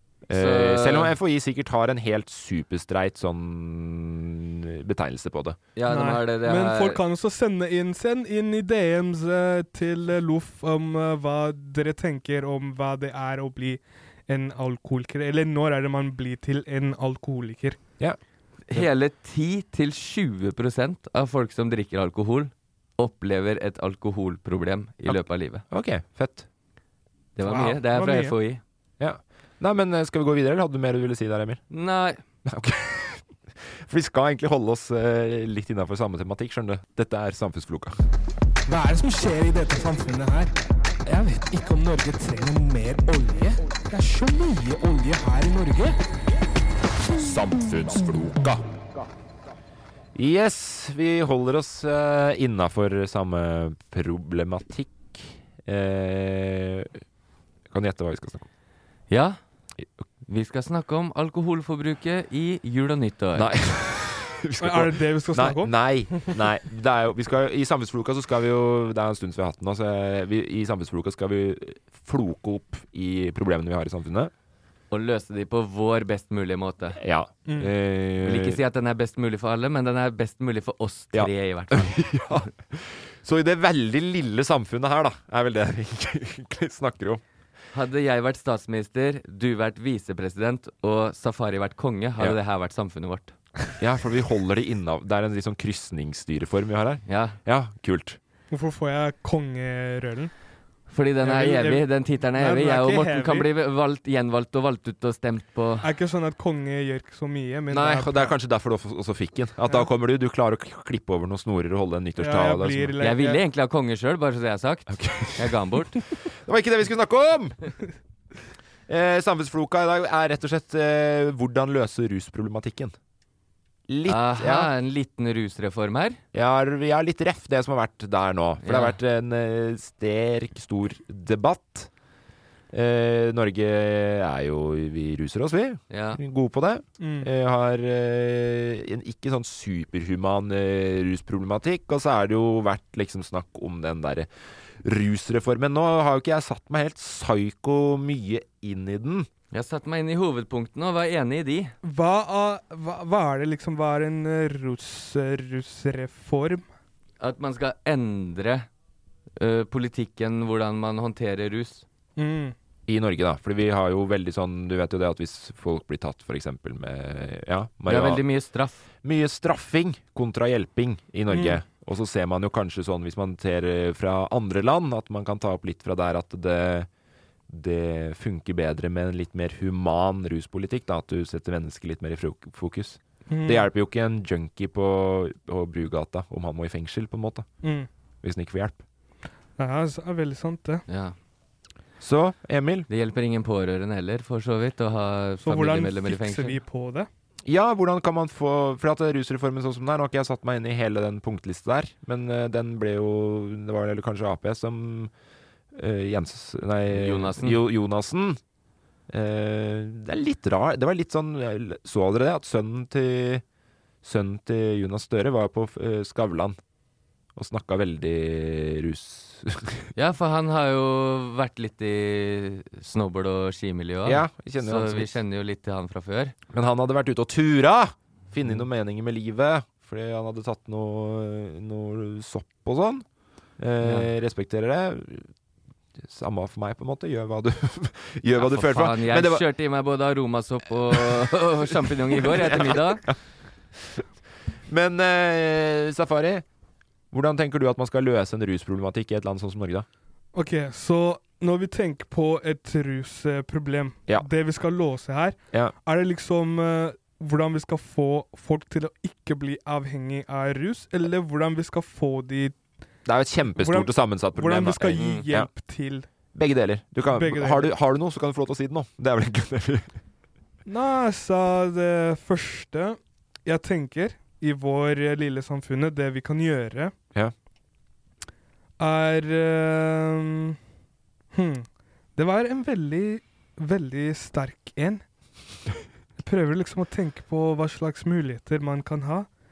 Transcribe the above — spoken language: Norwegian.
Eh, Så- selv om FHI sikkert har en helt superstreit sånn betegnelse på det. Ja, de Nei, har det, det Men er- folk kan også sende inn Send inn i DMs eh, til eh, Loff om eh, hva dere tenker om hva det er å bli en alkoholiker. Eller når er det man blir til en alkoholiker? Hele 10-20 av folk som drikker alkohol, opplever et alkoholproblem i Ok. løpet av livet. Ok, fett. Det var mye. Det er fra FHI. Ja. Nei, men eh, skal vi gå videre, eller hadde du mer du ville si der, Emil? Nei. For vi skal egentlig holde oss eh, litt innafor samme tematikk, skjønner du. Dette er Samfunnsfloka. Hva er det som skjer i dette samfunnet her? Jeg vet ikke om Norge trenger mer olje. Det er så mye olje her i Norge. Samfunnsfloka. Yes, vi holder oss uh, innafor samme problematikk. Eh, kan du gjette hva vi skal snakke om? Ja. Vi skal snakke om alkoholforbruket i jul og nyttår. Nei. Vi skal gå- Er det det vi skal snakke om? Nei. nei, nei. Det er jo, vi skal, I Samfunnsfloka så skal vi jo Det er en stund siden vi har hatt den nå. Så eh, vi, I Samfunnsfloka skal vi floke opp i problemene vi har i samfunnet. Og løse de på vår best mulige måte. Ja. Mm. Eh, Vil ikke si at den er best mulig for alle, men den er best mulig for oss tre, i hvert fall. Så i det veldig lille samfunnet her, da, er vel det vi egentlig snakker om. Hadde jeg vært statsminister, du vært visepresident og Safari vært konge, hadde Ja. det her vært samfunnet vårt. Ja, for vi holder det innav. Det er en litt sånn krysningsstyreform vi har her. Ja. kult. Hvorfor får jeg kongerølen? Fordi den er Jeg vil- jeg- evig, den tittelen Nei, er evig. den er Jeg og ikke Morten kan bli evig. valgt, gjenvalgt og valgt ut og stemt på Er ikke sånn at konge gjør ikke så mye, men Nei, det og det er kanskje derfor du også- også fikk den. At da kommer du, du klarer å k- klippe over noen snorer og holde en nyttårstale. Ja, jeg blir som- litt- Jeg ville egentlig ha konge sjøl, bare så det er sagt. Jeg ga den bort. Det var ikke det vi skulle snakke om! Eh, samfunnsfloka i dag er rett og slett eh, hvordan løse rusproblematikken. Litt, Aha, ja. Ah, en liten rusreform her. Ja, vi er litt ref det som har vært der nå. For det har Ja. vært en eh, sterk, stor debatt. Eh, Norge er jo Vi ruser oss, vi. Ja. Vi er Gode på det. Mm. Eh, har eh, en ikke sånn superhuman eh, rusproblematikk. Og så er det jo vært liksom snakk om den derre rusreformen. Nå har jo ikke jeg satt meg helt psyko mye inn i den. Jeg satte meg inn i hovedpunktene og var enig i de. Hva, er- hva, hva er det liksom Hva er en eh, russ, russreform? At man skal endre ø, politikken, hvordan man håndterer rus. Mm. I Norge, da. Fordi vi har jo veldig sånn Du vet jo det at hvis folk blir tatt f.eks. med ja, Det er marihuana- veldig mye straff. mye straffing kontra hjelping i Norge. Mm. Og så ser man jo kanskje sånn, hvis man ser eh, fra andre land, at man kan ta opp litt fra der at det, det funker bedre med en litt mer human ruspolitikk. Da, at du setter mennesket litt mer i fro- fokus. Mm. Det hjelper jo ikke en junkie på, på Brugata om han må i fengsel, på en måte. Mm. Hvis han ikke får hjelp. Ja, det er veldig sant, det. Så, Emil? Det hjelper ingen pårørende heller, for så vidt, å ha Så hvordan familiemedlemmer i fikser fengsel. vi på det? Ja, hvordan kan man få For at rusreformen sånn som den er, nå har ikke jeg satt meg inn i hele den punktlista der, men eh, den ble jo Det var vel kanskje Ap som eh, Jens Nei, Jonassen. Jo, Jonassen. Eh, det er litt rar Det var litt sånn jeg Så dere det? At sønnen til Sønnen til Jonas Støre var på eh, Skavlan og snakka veldig rus... Ja, for han har jo vært litt i snowboard- og skimiljøet. Ja, han. vi kjenner jo så han så vi vidt. kjenner jo litt til han fra før. Men han hadde vært ute og tura! Finne noen meninger med livet. Fordi han hadde tatt noe, noe sopp og sånn. Eh, Respekterer det. Samme for meg, på en måte. Gjør hva du, gjør hva du for føler for. faen, Men Jeg det var- kjørte i meg både aromasopp og, og sjampinjong i går etter middag. Men eh, Safari, hvordan tenker du at man skal løse en rusproblematikk i et land sånn som Norge, da? Ok, så når vi tenker på et rusproblem, Ja. det vi skal låse her, Ja. er det liksom eh, hvordan vi skal få folk til å ikke bli avhengig av rus, eller hvordan vi skal få de Det er jo et kjempestort Hvordan- og sammensatt problem. Hvordan da. vi skal gi Mm, ja. hjelp til Begge deler. Du kan, Begge deler. Har, du, har du noe, så kan du få lov til å si det nå. Det er vel egentlig det vi Nei, så det første jeg tenker i vår eh, lille samfunnet, det vi kan gjøre, Ja. er eh, hm, Det var en veldig, veldig sterk en. Jeg prøver liksom å tenke på hva slags muligheter man kan ha